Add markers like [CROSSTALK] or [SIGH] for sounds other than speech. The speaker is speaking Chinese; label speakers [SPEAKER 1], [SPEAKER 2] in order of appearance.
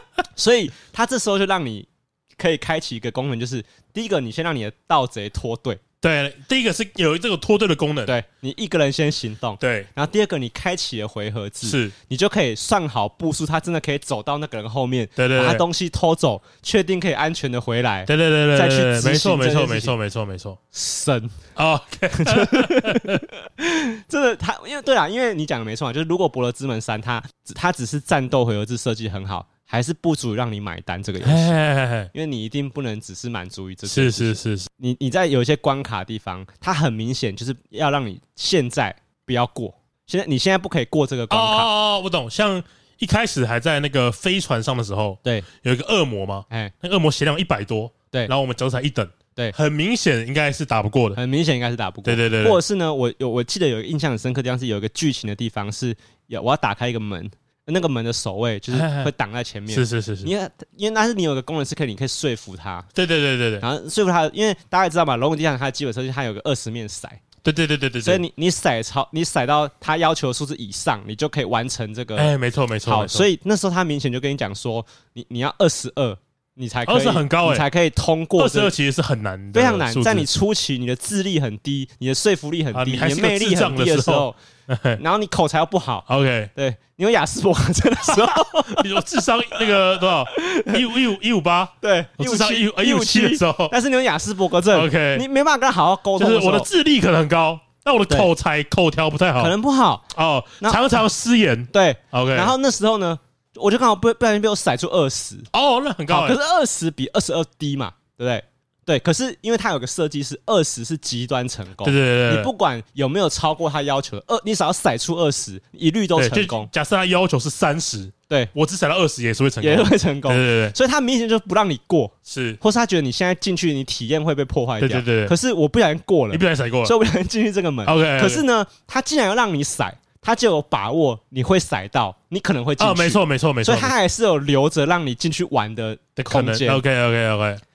[SPEAKER 1] 所以他这时候就让你可以开启一个功能，就是第一个，你先让你的盗贼脱队，
[SPEAKER 2] 对，第一个是有这个脱队的功能，
[SPEAKER 1] 对你一个人先行动。
[SPEAKER 2] 对，
[SPEAKER 1] 然后第二个，你开启了回合制，
[SPEAKER 2] 是
[SPEAKER 1] 你就可以算好步数，他真的可以走到那个人后面，
[SPEAKER 2] 对对对
[SPEAKER 1] 把他东西偷走，确定可以安全的回来，
[SPEAKER 2] 对对对对
[SPEAKER 1] 再去
[SPEAKER 2] 对，
[SPEAKER 1] 执
[SPEAKER 2] 对没错
[SPEAKER 1] 行
[SPEAKER 2] 没
[SPEAKER 1] 这件
[SPEAKER 2] 错
[SPEAKER 1] 事
[SPEAKER 2] 没
[SPEAKER 1] 情
[SPEAKER 2] 错没错没错。
[SPEAKER 1] 神。
[SPEAKER 2] 哦，
[SPEAKER 1] [LAUGHS] 真的，他因为对啦，因为你讲的没错啊，就是如果《博德之门三》它只它只是战斗回合制设计很好，还是不足以让你买单这个游
[SPEAKER 2] 嘿
[SPEAKER 1] 戏，
[SPEAKER 2] 嘿嘿嘿
[SPEAKER 1] 因为你一定不能只是满足于这
[SPEAKER 2] 哎
[SPEAKER 1] 件
[SPEAKER 2] 是
[SPEAKER 1] 事情
[SPEAKER 2] 是是是，
[SPEAKER 1] 你你在有一些关卡地方，它很明显就是要让你现在不要过，现在你现在不可以过这个
[SPEAKER 2] 哦
[SPEAKER 1] 关
[SPEAKER 2] 哦
[SPEAKER 1] 卡，
[SPEAKER 2] 哦，我懂。像一开始还在那个飞船上的时候，
[SPEAKER 1] 对，
[SPEAKER 2] 有一个恶魔嘛，
[SPEAKER 1] 哎，
[SPEAKER 2] 那个恶魔血量一百多，
[SPEAKER 1] 对
[SPEAKER 2] 然后我们脚踩一等，
[SPEAKER 1] 对
[SPEAKER 2] 很明显应该是打不过的。
[SPEAKER 1] 很明显应该是打不过，
[SPEAKER 2] 对对对对
[SPEAKER 1] 或者是呢，我有我记得有一个印象很深刻的地方是有一个剧情的地方是，要我要打开一个门，那个门的守卫就是
[SPEAKER 2] 哎哎哎
[SPEAKER 1] 会挡在前面。
[SPEAKER 2] 是是是是，
[SPEAKER 1] 因为因为那是你有个功能是可以，你可以说服他，
[SPEAKER 2] 对对对对对
[SPEAKER 1] 然后说服他，因为大家也知道嘛，龙骨地下城它的基本设计它有个二十面骰，
[SPEAKER 2] 对对对对对，
[SPEAKER 1] 所以你你骰超你骰到他要求的数字以上，你就可以完成这个。
[SPEAKER 2] 哎，没错没错，
[SPEAKER 1] 好，所
[SPEAKER 2] 以
[SPEAKER 1] 以那时候他明显就跟你讲说，你你要二十二，你才可以
[SPEAKER 2] 22很高欸
[SPEAKER 1] 你才可以通过
[SPEAKER 2] 二十
[SPEAKER 1] 这
[SPEAKER 2] 二其实是很难的
[SPEAKER 1] 非常难
[SPEAKER 2] 数字，。
[SPEAKER 1] 在你初期，你的智力很低，你的说服力很
[SPEAKER 2] 啊
[SPEAKER 1] 低，
[SPEAKER 2] 你还
[SPEAKER 1] 的
[SPEAKER 2] 是个
[SPEAKER 1] 魅力
[SPEAKER 2] 智障
[SPEAKER 1] 很
[SPEAKER 2] 的
[SPEAKER 1] 低的时
[SPEAKER 2] 时候
[SPEAKER 1] 候，然后你口才又不好，
[SPEAKER 2] OK，
[SPEAKER 1] 对，你有雅思伯格症的时候，
[SPEAKER 2] 你我智商那个多少一五一五一五八，
[SPEAKER 1] 对，
[SPEAKER 2] 我智商一五哎一五七的时候
[SPEAKER 1] 但是你有雅思伯格症
[SPEAKER 2] OK
[SPEAKER 1] 你没办法跟他好好沟
[SPEAKER 2] 就
[SPEAKER 1] 通
[SPEAKER 2] 是
[SPEAKER 1] 时候，
[SPEAKER 2] 我的智力可能很高，但我的口才口条不太好
[SPEAKER 1] 可，能不好，
[SPEAKER 2] 哦，
[SPEAKER 1] 那
[SPEAKER 2] 常常失言。
[SPEAKER 1] 对。
[SPEAKER 2] OK，
[SPEAKER 1] 然后那时候呢，我就刚好不不小心被我甩出二十，
[SPEAKER 2] 哦，那很高
[SPEAKER 1] 好，可
[SPEAKER 2] 哎
[SPEAKER 1] 是，二十比二十二低嘛，对不对？对，可是因为它有个设计是二十是极端成功，
[SPEAKER 2] 对对对对，
[SPEAKER 1] 你不管有没有超过他要求的二，你只要甩出二十，一律都
[SPEAKER 2] 对
[SPEAKER 1] 成
[SPEAKER 2] 就
[SPEAKER 1] 功，
[SPEAKER 2] 假设他要求是三十，
[SPEAKER 1] 对，
[SPEAKER 2] 我只踩到二十也是会成功
[SPEAKER 1] 也
[SPEAKER 2] 的，
[SPEAKER 1] 会成功
[SPEAKER 2] 对。对对，
[SPEAKER 1] 所以他明显就不让你过，
[SPEAKER 2] 是
[SPEAKER 1] 或是他觉得你现在进去，你体验会被破坏掉。
[SPEAKER 2] 对对对对
[SPEAKER 1] 可是我不小心过了
[SPEAKER 2] 你，不小心踩过了
[SPEAKER 1] 所以我不小心进去这个门。
[SPEAKER 2] ，OK，
[SPEAKER 1] 可是呢，他既然要让你甩，他就有把握你会甩到，你可能会进去。
[SPEAKER 2] 啊，没。错没错没错，
[SPEAKER 1] 所以他还是有留着让你进去玩的
[SPEAKER 2] 的可
[SPEAKER 1] 空
[SPEAKER 2] 能
[SPEAKER 1] 间，
[SPEAKER 2] ，OK OK OK，